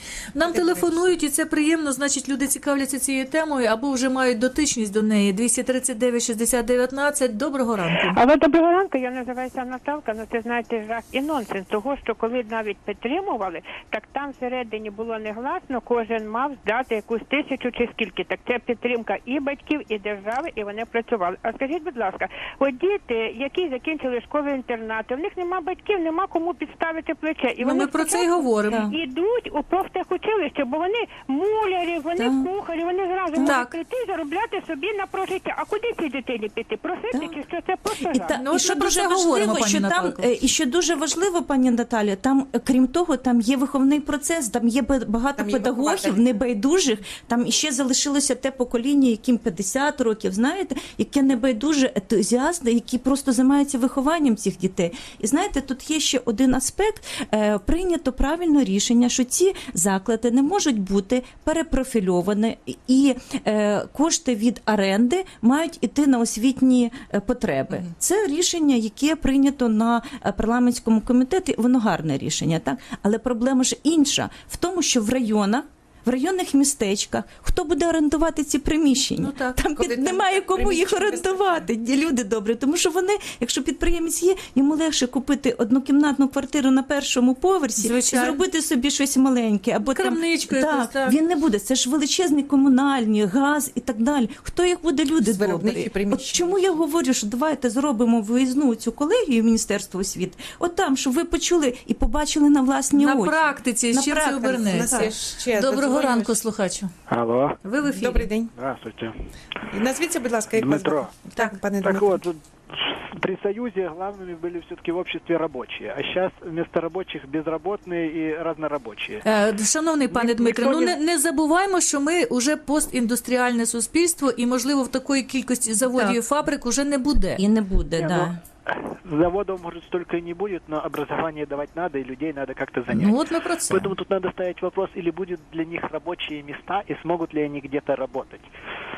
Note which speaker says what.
Speaker 1: Нам
Speaker 2: Таке
Speaker 1: телефонують, і це приємно. Значить, люди цікавляться цією темою або вже мають дотичність до неї. 239 60 19. Доброго ранку.
Speaker 3: Але доброго ранку, я називаюся Наталка, ну це знаєте жах і нонсенс того, що коли навіть підтримували, так там всередині було негласно, кожен мав здати якусь тисячу чи скільки. Так це підтримка і батьків, і держави, і вони працювали. А скажіть, будь ласка, от діти, які закінчили школи інтернати, в них нема батьків, нема кому підставити плече, і
Speaker 1: Ну, ми про це й говоримо.
Speaker 3: Ідуть у профтехучилище, бо вони мулярі, вони
Speaker 4: Так.
Speaker 3: кухарі, вони зразу
Speaker 1: Так.
Speaker 3: можуть прийти і заробляти собі на прожиття. А куди цій дитині піти? Просити
Speaker 4: Так.
Speaker 3: чи що це просто
Speaker 4: І, та,
Speaker 1: Ну,
Speaker 4: і що дуже важливо,
Speaker 1: говоримо,
Speaker 4: що там е, і що дуже важливо, пані Наталя, там е, крім того, там є виховний процес, там є ба- багато
Speaker 2: Там
Speaker 4: педагогів небайдужих. Там іще залишилося те покоління, яким 50 років, знаєте, яке небайдуже ентузіасти, які просто займаються вихованням цих дітей. І знаєте, тут є ще один аспект. Е, прийнято правильно рішення, що ці заклади не можуть бути перепрофільовані, і е, кошти від оренди мають іти на освітні е, потреби. Це рішення, яке прийнято на парламентському комітеті. Воно гарне рішення, так але проблема ж інша в тому, що в районах. В районних містечках хто буде орендувати ці приміщення?
Speaker 1: Ну, так.
Speaker 4: Там під,
Speaker 2: там
Speaker 4: немає кому їх орендувати. Люди добрі, тому що вони, якщо підприємець є, йому легше купити однокімнатну квартиру на першому поверсі,
Speaker 1: Звичайно.
Speaker 4: зробити собі щось маленьке, або
Speaker 1: Крамничку
Speaker 4: там
Speaker 1: якусь, так.
Speaker 4: він не буде. Це ж величезні комунальні, газ і так далі. Хто їх буде люди добрі? От чому я говорю, що давайте зробимо виїзну цю колегію Міністерства освіти, от там, щоб ви почули і побачили на власні
Speaker 1: На
Speaker 4: очі.
Speaker 1: практиці,
Speaker 4: На
Speaker 1: з це
Speaker 4: практиці,
Speaker 2: нас
Speaker 1: обернеться.
Speaker 2: ще
Speaker 1: Доброго ранку, слухачу.
Speaker 5: Алло.
Speaker 1: Ви в ефірі.
Speaker 2: Добрий день.
Speaker 5: Здравствуйте.
Speaker 2: Назвіться, будь ласка, як вас Так, пане
Speaker 5: Так
Speaker 2: Дмитро.
Speaker 5: вот, при союзі главными були все-таки в обществі робочі а сейчас вместо робочих безработные і разнорабочие.
Speaker 1: Е, Шановний пане Дмитре, ну
Speaker 5: не-
Speaker 1: не, не забуваємо, що ми вже постіндустріальне суспільство, і можливо в такої кількості заводів і фабрик уже не буде.
Speaker 4: І не буде,
Speaker 5: Ні,
Speaker 4: да.
Speaker 5: Ну, Заводов, может, столько и не будет, но образование давать надо, и людей надо как-то занять.
Speaker 1: Ну от ми про це.
Speaker 5: Поэтому тут надо ставить вопрос, или будет для них рабочие места, и смогут ли они где-то работать.